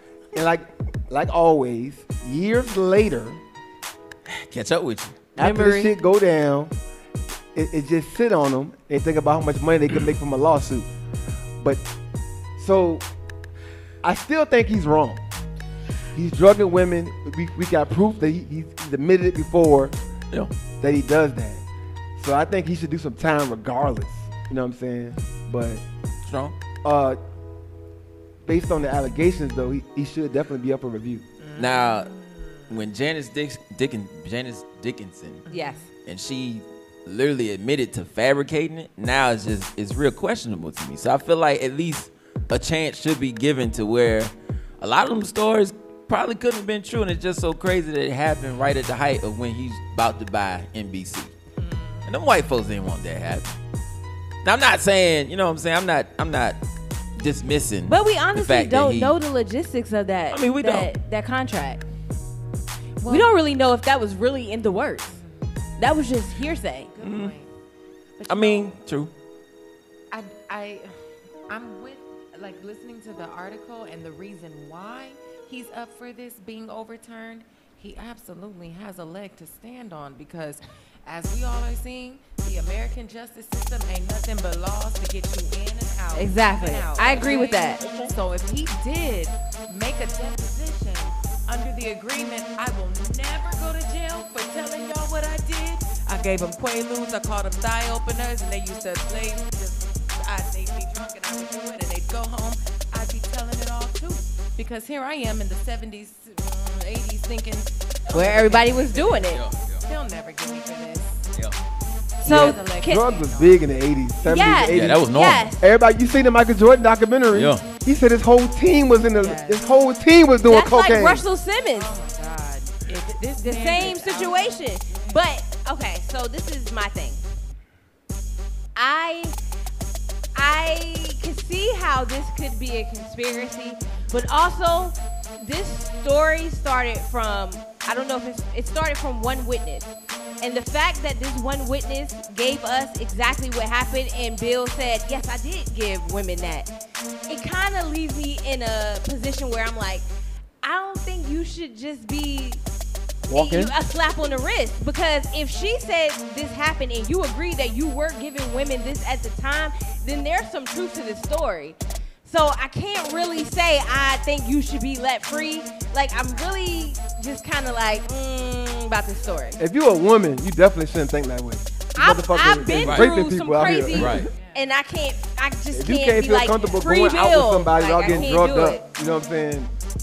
and like like always, years later, Catch up with you. after Memory. this shit go down, it, it just sit on them and think about how much money they can make from a lawsuit. But so I still think he's wrong. He's drugging women. We, we got proof that he, he's admitted it before Yeah. that he does that. So I think he should do some time regardless. You know what I'm saying? But Strong. uh, based on the allegations, though, he, he should definitely be up for review. Now, when Janice Dick, Dickin, Janice Dickinson, yes. and she literally admitted to fabricating it, now it's just it's real questionable to me. So I feel like at least a chance should be given to where a lot of them stories probably couldn't have been true, and it's just so crazy that it happened right at the height of when he's about to buy NBC. Mm. And them white folks didn't want that happen. Now I'm not saying, you know what I'm saying, I'm not I'm not dismissing. But we the honestly fact don't he- know the logistics of that. I mean, we that, that contract. we don't really know if that was really in the works. That was just hearsay. Good mm-hmm. point. But I mean, know, true. I, I, I'm with, like, listening to the article and the reason why he's up for this being overturned. He absolutely has a leg to stand on because, as we all are seeing, the American justice system ain't nothing but laws to get you in and out. Exactly. and out, I agree with that. So if he did make a deposition under the agreement, I will never go to jail for telling y'all what I did. I gave them quaaludes, I called them thigh openers, and they used to play. Just, I, they'd be drunk and I would do it, go home. I'd be telling it all too, because here I am in the 70s, mm, 80s, thinking Where everybody was doing it. they'll never get me for this. So, Yeah, can- Drugs was big in the 80s, 70s, yes, 80s. Yeah, that was normal. Yes. Everybody, you seen the Michael Jordan documentary? Yeah. He said his whole team was in the. Yes. His whole team was doing That's cocaine. like Russell Simmons. Oh my God! If this The same gets out- situation. But okay, so this is my thing. I I can see how this could be a conspiracy, but also this story started from I don't know if it's it started from one witness. And the fact that this one witness gave us exactly what happened and Bill said, "Yes, I did give women that." It kind of leaves me in a position where I'm like, I don't think you should just be Walk in. you- a slap on the wrist because if she said this happened and you agree that you were giving women this at the time, then there's some truth to the story. So I can't really say I think you should be let free. Like I'm really just kind of like mm, about this story. If you're a woman, you definitely shouldn't think that way. I've, I've been is through some people here. crazy, Right. and I can't. I just If you can't, can't be feel like comfortable free going out with somebody Like, without I getting drugged up, you know what I'm saying?